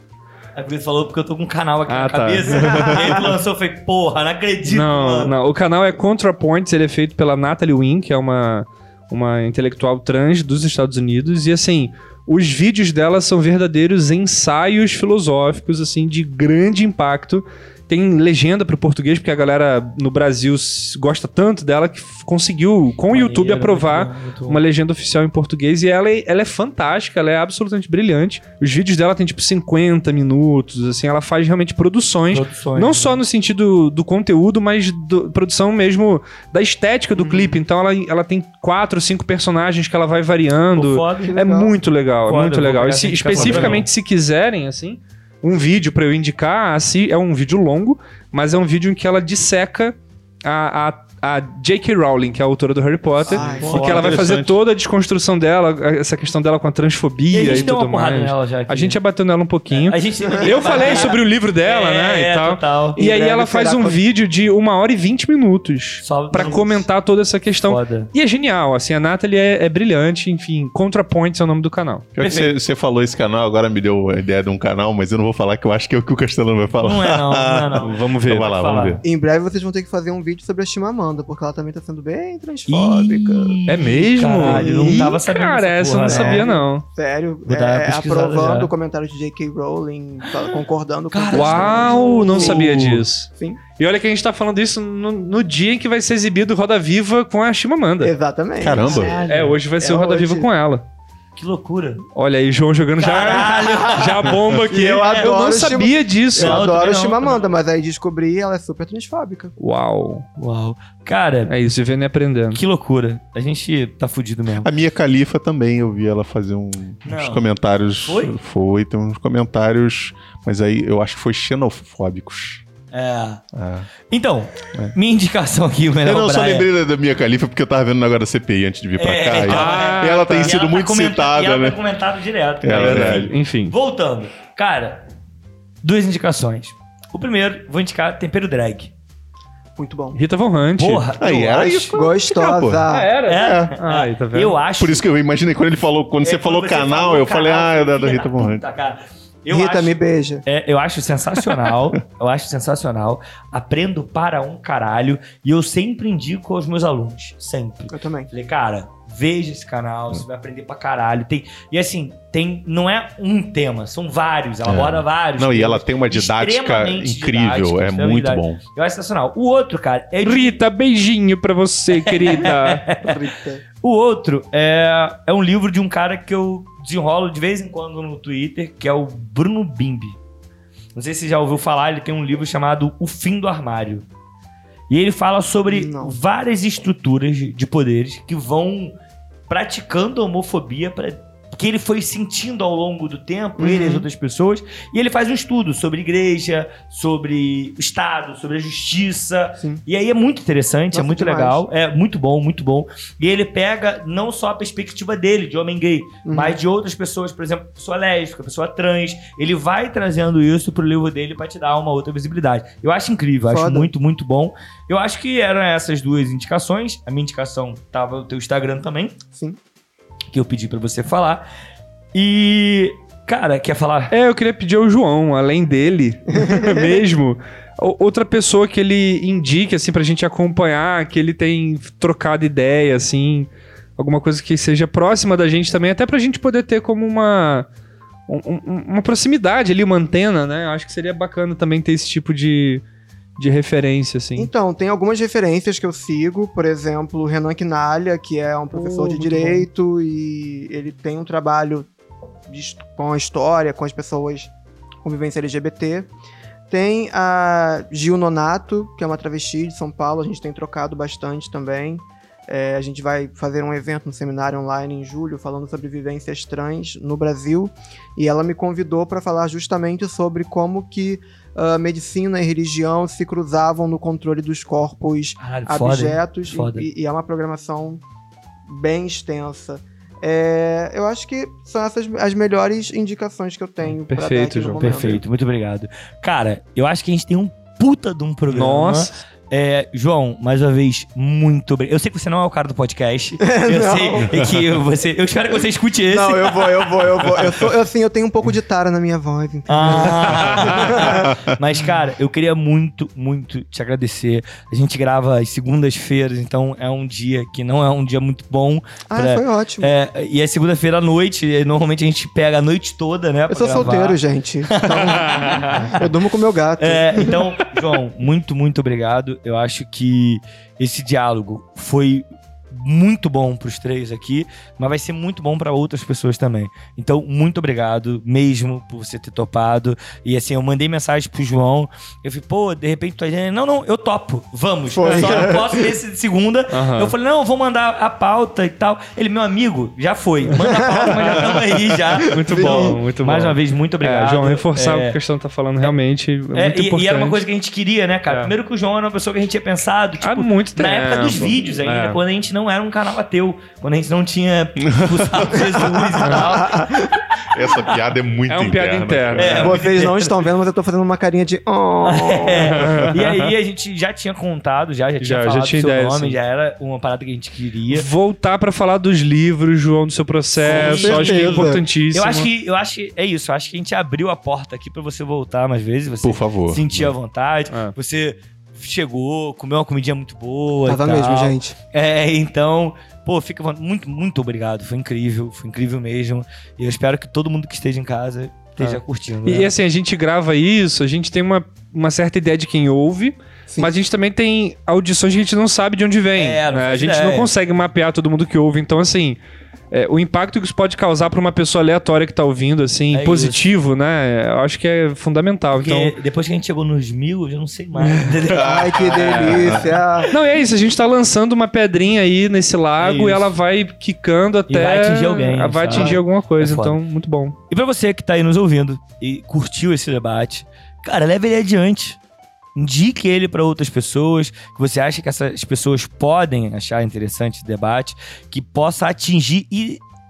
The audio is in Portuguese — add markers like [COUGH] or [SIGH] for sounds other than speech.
É porque você falou porque eu tô com um canal aqui Ah, na tá. cabeça. [LAUGHS] e aí tu lançou, eu falei, porra, não acredito, Não, mano. não. O canal é ContraPoints, ele é feito pela Natalie Wynn, que é uma, uma intelectual trans dos Estados Unidos. E assim, os vídeos dela são verdadeiros ensaios filosóficos, assim, de grande impacto. Tem legenda para o português, porque a galera no Brasil gosta tanto dela que conseguiu, com o YouTube, aprovar uma legenda oficial em português. E ela é, ela é fantástica, ela é absolutamente brilhante. Os vídeos dela tem tipo 50 minutos, assim, ela faz realmente produções. Produções, Não né? só no sentido do conteúdo, mas do, produção mesmo da estética do clipe. Então ela, ela tem quatro, cinco personagens que ela vai Pô, variando. foda. Que É legal. muito legal, Foda, é muito legal. E se- especificamente, se quiserem, assim, um vídeo pra eu indicar, assim, é um vídeo longo, mas é um vídeo em que ela disseca a, a, a J.K. Rowling, que é a autora do Harry Potter, Ai, e que ela vai fazer toda a desconstrução dela, essa questão dela com a E transfobia a e, gente deu tudo mais. nela já aqui. A gente já bateu nela um pouquinho. A gente... [LAUGHS] Eu falei [LAUGHS] sobre o livro dela, É, né, é, e tal. total. E aí ela faz um vídeo de uma hora e vinte minutos no- comentar toda essa questão. Foda. E é genial, assim, a Nathalie é, é brilhante, enfim, ContraPoints é o nome do canal. Você, falou esse canal, agora me deu a ideia de um canal, mas eu não vou falar que eu acho que é o que o Castelano vai falar. Não é não, não é não. [LAUGHS] Vamos ver. Então vai lá, vamos ver. Em breve vocês vão ter que fazer um vídeo sobre a Chimamanda, porque ela também tá sendo bem transfóbica. Ih, É mesmo? Caralho, não tava sabendo Cara, essa eu não né? sabia, não. Sério, é, pesquisada aprovando já. o comentário de J.K. Rowling, concordando com Cara, o Uau, não Sim. sabia disso. Sim, E olha que a gente tá falando isso no, no dia em que vai ser exibido Roda Viva com a Chimamanda. exatamente. Caramba. É, hoje vai ser É o Roda Viva hoje. com ela. Que loucura. Olha aí, João jogando já, Caralho. já a bomba aqui. Eu adoro não sabia disso. Eu Não, adoro Chimamanda, mas aí descobri ela é super transfóbica. Uau. Uau. Cara, É isso, vivendo e aprendendo. que loucura. A gente tá fudido mesmo. A Mia Califa também, eu vi ela fazer um- Não. uns comentários. Foi? Foi, tem uns comentários, mas aí eu acho que foi xenofóbicos. É. É. Então, É. minha indicação aqui, o Eu melhor não só Brian. lembrei da, da Mia Califa porque eu tava vendo agora a CPI antes de vir pra É, cá. e- Ah, e ela tem tá. E sido ela tá muito comenta- citada, e ela né? tá comentado direto. É Mas, verdade. enfim. Voltando. Cara, duas indicações. O primeiro, vou indicar tempero drag. Muito bom. Rita Von Hunt. Porra, Aí, eu era acho... isso. Gostosa. Ah, era? É, Ah, aí, tá vendo? Eu acho... Por isso que eu imaginei quando ele falou, quando você é, falou quando canal, falou eu falei, canal, ah, é da, da Rita Von Hunt. cara. Eu Rita, acho... me beija. É, eu acho sensacional. [LAUGHS] eu acho sensacional. Aprendo para um caralho. E eu sempre indico aos meus alunos. Sempre. Eu também. Falei, cara, veja esse canal, você vai aprender pra caralho. Tem, e assim, tem, não é um tema, são vários. Ela É. aborda vários. Não, e temas. ela tem uma didática incrível, didática, é muito didática. bom. Eu acho sensacional. O outro, cara, é de Rita, beijinho pra você, querida. Rita. [LAUGHS] O outro é, é um livro de um cara que eu desenrolo de vez em quando no Twitter, que é o Bruno Bimbi. Não sei se você já ouviu falar, ele tem um livro chamado O Fim do Armário. E ele fala sobre Não. várias estruturas de poderes que vão praticando a homofobia para que ele foi sentindo ao longo do tempo, ele e as Uhum. outras pessoas, e ele faz um estudo sobre igreja, sobre o Estado, sobre a justiça, Sim. e aí é muito interessante, é Nossa, muito demais. legal, é muito bom, muito bom. E ele pega não só a perspectiva dele, de homem gay, Uhum. mas de outras pessoas, por exemplo, pessoa lésbica, pessoa trans. Ele vai trazendo isso pro livro dele pra te dar uma outra visibilidade. Eu acho incrível, acho Foda. muito, muito bom. Eu acho que eram essas duas indicações. A minha indicação tava no teu Instagram também, Sim. Que eu pedi pra você falar. E, cara, quer falar? É, eu queria pedir ao João, além dele [LAUGHS] mesmo, outra pessoa que ele indique, assim, pra gente acompanhar, que ele tem trocado ideia, assim, alguma coisa que seja próxima da gente também, até pra gente poder ter como uma, um- um- uma proximidade ali, uma antena, né? Acho que seria bacana também ter esse tipo de, de referência, assim. Então, tem algumas referências que eu sigo, por exemplo, o Renan Quinalha, que é um professor Oh, de direito e ele tem um trabalho de com a história, com as pessoas com vivência LGBT. Tem a Gil Nonato, que é uma travesti de São Paulo, a gente tem trocado bastante também. É, a gente vai fazer um evento, um seminário online em julho, falando sobre vivências trans no Brasil. E ela me convidou para falar justamente sobre como que a medicina e religião se cruzavam no controle dos corpos Caralho, foda, abjetos. e- Foda. E, e é uma programação bem extensa. É, eu acho que são essas as melhores indicações que eu tenho. Perfeito, João, momento. Perfeito, muito obrigado. Cara, eu acho que a gente tem um puta de um programa. Nossa. É, João, mais uma vez, muito obrigado. Eu sei que você não é o cara do podcast. [LAUGHS] eu Não. sei [LAUGHS] que você. Eu espero que você escute esse. Não, eu vou, eu vou, eu vou. Eu, sou, eu, assim, eu tenho um pouco de tara na minha voz. entendeu? Ah, [LAUGHS] mas, cara, eu queria muito, muito te agradecer. A gente grava às segundas-feiras, então é um dia que não é um dia muito bom. Ah, pra- foi ótimo. É, e é segunda-feira à noite, normalmente a gente pega a noite toda, né? eu sou gravar. solteiro, gente. Então, eu durmo com meu gato. É, então, João, muito, muito obrigado. Eu acho que esse diálogo foi muito bom pros três aqui, mas vai ser muito bom pra outras pessoas também. Então, muito obrigado mesmo por você ter topado. E assim, eu mandei mensagem pro João. Eu falei, pô, de repente tu tá dizendo, não, não, eu topo, vamos. Foi. Eu só não posso [LAUGHS] nesse de segunda. Aham. Eu falei, não, eu vou mandar a pauta e tal. Ele, meu amigo, já foi. Manda a pauta, mas já estamos aí já. [LAUGHS] Muito bom, muito bom. Mais uma vez, muito obrigado. É, João, reforçar É, o que a questão tá falando realmente é, é, muito e, importante. e era uma coisa que a gente queria, né, cara? É. Primeiro que o João era uma pessoa que a gente tinha pensado, tipo, Há muito na época dos tempo. vídeos ainda, É. quando a gente não era um canal ateu, quando a gente não tinha usado Jesus e tal. [LAUGHS] Essa piada é muito É uma piada interna. É, Vocês não estão vendo, mas eu tô fazendo uma carinha de. Oh. É. E aí a gente já tinha contado, já, já tinha Já- já falado tinha seu ideia, nome, sim. já era uma parada que a gente queria. Voltar pra falar dos livros, João, do seu processo. Com Acho que é importantíssimo. Eu acho que, eu acho que é isso, eu acho que a gente abriu a porta aqui pra você voltar mais vezes, você Por favor. sentir a vontade, É. você chegou, comeu uma comidinha muito boa Tava e tal. mesmo, gente. É, então, pô, fica muito, muito obrigado. Foi incrível, foi incrível mesmo. E eu espero que todo mundo que esteja em casa esteja É. curtindo. E né? assim, a gente grava isso, a gente tem uma, uma certa ideia de quem ouve, Sim. mas a gente também tem audições que a gente não sabe de onde vem. É, não né? A gente ideia. não consegue mapear todo mundo que ouve. Então, assim, é, o impacto que isso pode causar pra uma pessoa aleatória que tá ouvindo, assim, É positivo, né? Eu acho que é fundamental. Porque Então. depois que a gente chegou nos mil, eu já não sei mais. [LAUGHS] Ai, que delícia. [LAUGHS] Não, é isso, a gente tá lançando uma pedrinha aí nesse É lago isso. e ela vai quicando até. vai atingir alguém, Vai sabe? atingir alguma coisa, É então, muito bom. e pra você que tá aí nos ouvindo e curtiu esse debate, cara, leve ele adiante. Indique ele pra outras pessoas que você acha que essas pessoas podem achar interessante esse debate, que possa atingir e